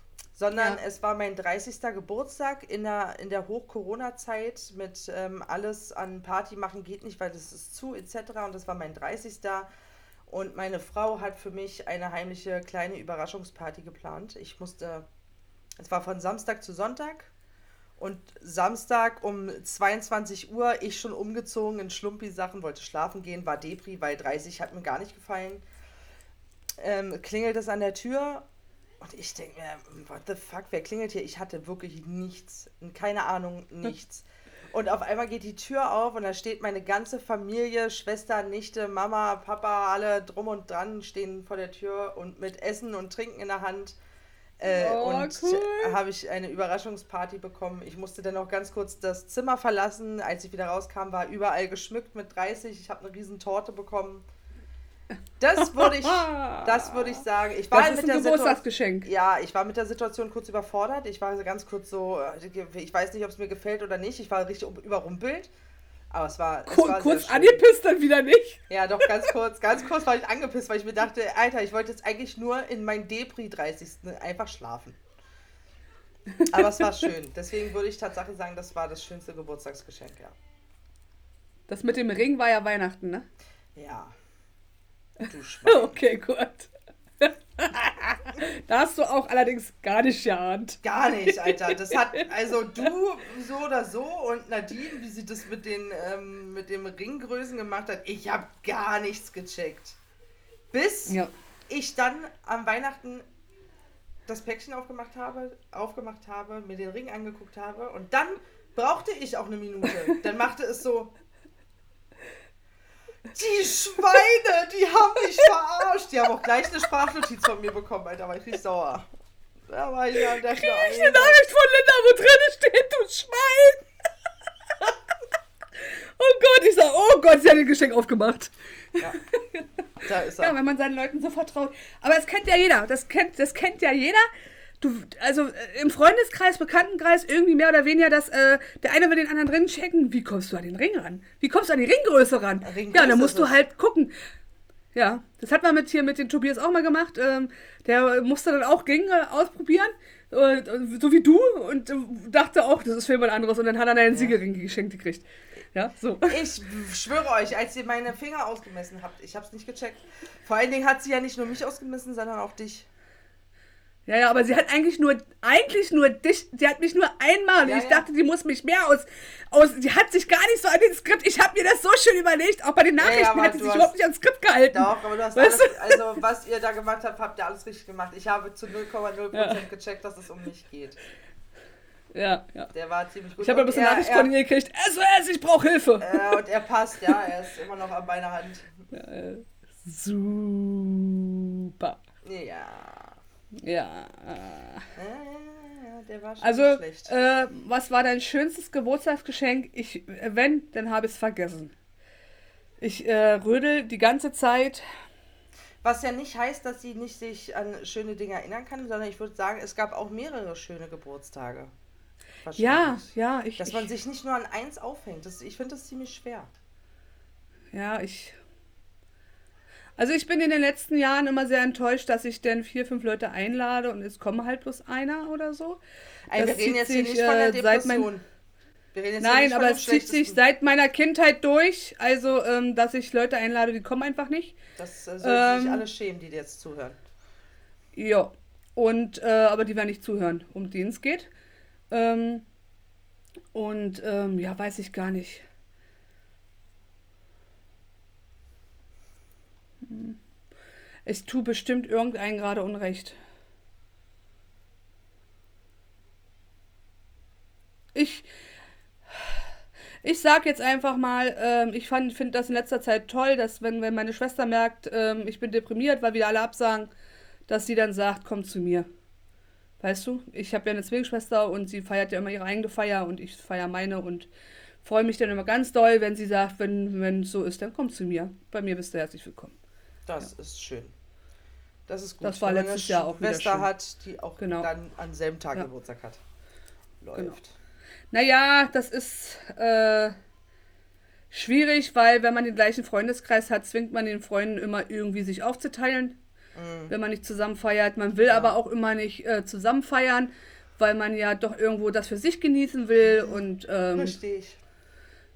sondern Ja. es war mein 30. Geburtstag in der, in der Hoch-Corona-Zeit mit ähm, alles an Party machen geht nicht, weil das ist zu etc. Und das war mein 30. Und meine Frau hat für mich eine heimliche kleine Überraschungsparty geplant. Ich musste, es war von Samstag zu Sonntag. Und Samstag um 22 Uhr, ich schon umgezogen in Schlumpi-Sachen, wollte schlafen gehen, war Depri, weil 30 hat mir gar nicht gefallen. Ähm, klingelt es an der Tür und ich denke mir, what the fuck, wer klingelt hier? Ich hatte wirklich nichts, keine Ahnung, nichts. Und auf einmal geht die Tür auf und da steht meine ganze Familie, Schwester, Nichte, Mama, Papa, alle drum und dran stehen vor der Tür und mit Essen und Trinken in der Hand. Äh, Oh, und cool. habe ich eine Überraschungsparty bekommen. Ich musste dann noch ganz kurz das Zimmer verlassen. Als ich wieder rauskam, war überall geschmückt mit 30. Ich habe eine riesen Torte bekommen. Das würde ich, das würde ich sagen. Ich war Das halt ist mit ein der Situation. Geburtstagsgeschenk. Ja, ich war mit der Situation kurz überfordert. Ich war ganz kurz so, äh, ich weiß nicht, ob es mir gefällt oder nicht. Ich war richtig überrumpelt. Aber es war, es Kur war kurz angepisst, dann wieder nicht. Ja, doch, ganz kurz. Ganz kurz war ich angepisst, weil ich mir dachte, Alter, ich wollte jetzt eigentlich nur in mein Depri 30. einfach schlafen. Aber es war schön. Deswegen würde ich tatsächlich sagen, das war das schönste Geburtstagsgeschenk, ja. Das mit dem Ring war ja Weihnachten, ne? Ja. Du Schwein. Okay, gut. da hast du auch allerdings gar nicht geahnt. Gar nicht, Alter. Das hat, also du so oder so und Nadine, wie sie das mit den, ähm, mit den Ringgrößen gemacht hat, ich habe gar nichts gecheckt. Bis Ja. ich dann am Weihnachten das Päckchen aufgemacht habe, aufgemacht habe, mir den Ring angeguckt habe und dann brauchte ich auch eine Minute. Dann machte es so. Die Schweine, die haben mich verarscht. Die haben auch gleich eine Sprachnotiz von mir bekommen, Alter, war ich richtig sauer. Da war ich ja der Ich eine Nachricht von Linda, wo drin steht, du Schwein. oh Gott, ich sag, oh Gott, sie hat ein Geschenk aufgemacht. Ja. Da ist er. Ja, wenn man seinen Leuten so vertraut. Aber das kennt ja jeder. Das kennt, das kennt ja jeder. Du, also äh, im Freundeskreis, Bekanntenkreis, irgendwie mehr oder weniger, dass äh, der eine will den anderen drin checken. Wie kommst du an den Ring ran? Wie kommst du an die Ringgröße ran? Ringgröße ja, dann musst du halt gucken. Ja, das hat man mit hier mit den Tobias auch mal gemacht. Ähm, der musste dann auch Ringe ausprobieren, äh, so wie du, und äh, dachte auch, das ist für jemand anderes. Und dann hat er einen Siegelring geschenkt gekriegt. Ja, so. Ich schwöre euch, als ihr meine Finger ausgemessen habt, ich hab's nicht gecheckt. Vor allen Dingen hat sie ja nicht nur mich ausgemessen, sondern auch dich. Ja, ja, aber sie hat eigentlich nur, eigentlich nur dich, sie hat mich nur einmal, Ja, ich ja. dachte, die muss mich mehr aus, aus, die hat sich gar nicht so an den Skript, ich habe mir das so schön überlegt, auch bei den ja, Nachrichten aber hat du sich hast- überhaupt nicht ans Skript gehalten. Doch, aber du hast Weißt alles, also was ihr da gemacht habt, habt ihr alles richtig gemacht. Ich habe zu 0,0% Ja. gecheckt, dass es um mich geht. Ja, ja. Der war ziemlich gut. Ich habe ein bisschen Nachricht von ihr gekriegt, SOS, ich brauche Hilfe. Äh, und er passt, ja, er ist immer noch an meiner Hand. Äh, super. Ja. Ja. Äh, der war schon Also, schlecht. äh, was war dein schönstes Geburtstagsgeschenk? Ich, wenn, dann habe ich es vergessen. Ich äh, rödel die ganze Zeit. Was ja nicht heißt, dass sie nicht sich an schöne Dinge erinnern kann, sondern ich würde sagen, es gab auch mehrere schöne Geburtstage. Ja, ja, ich. Dass man sich nicht nur an eins aufhängt. Das, ich finde das ziemlich schwer. Ja, ich. Also ich bin in den letzten Jahren immer sehr enttäuscht, dass ich dann vier, fünf Leute einlade und es kommen halt bloß einer oder so. Ey, Das wir reden jetzt hier sich, nicht von der äh, Depression. Nein, aber es zieht sich seit meiner Kindheit durch. Also, ähm, dass ich Leute einlade, die kommen einfach nicht. Das äh, sollen sich ähm, alle schämen, die dir jetzt zuhören. Ja. Und, äh, aber die werden nicht zuhören, um die es geht. Ähm, und ähm, ja, weiß ich gar nicht. Ich tue bestimmt irgendeinen gerade Unrecht. Ich, ich sag jetzt einfach mal, ähm, ich finde das in letzter Zeit toll, dass wenn, wenn meine Schwester merkt, ähm, ich bin deprimiert, weil wieder alle absagen, dass sie dann sagt, komm zu mir. Weißt du, ich habe ja eine Zwillingsschwester und sie feiert ja immer ihre eigene Feier und ich feiere meine und freue mich dann immer ganz doll, wenn sie sagt, wenn es so ist, dann komm zu mir. Bei mir bist du herzlich willkommen. Das ist schön. Das ist gut. Das war Wenn man letztes Jahr auch wieder schön. hat, die auch Genau. dann am selben Tag Ja. Geburtstag hat. Läuft. Genau. Naja, das ist äh, schwierig, weil wenn man den gleichen Freundeskreis hat, zwingt man den Freunden immer irgendwie sich aufzuteilen, Mhm. wenn man nicht zusammen feiert. Man will aber auch immer nicht äh, zusammen feiern, weil man ja doch irgendwo das für sich genießen will und ähm, Verstehe ich.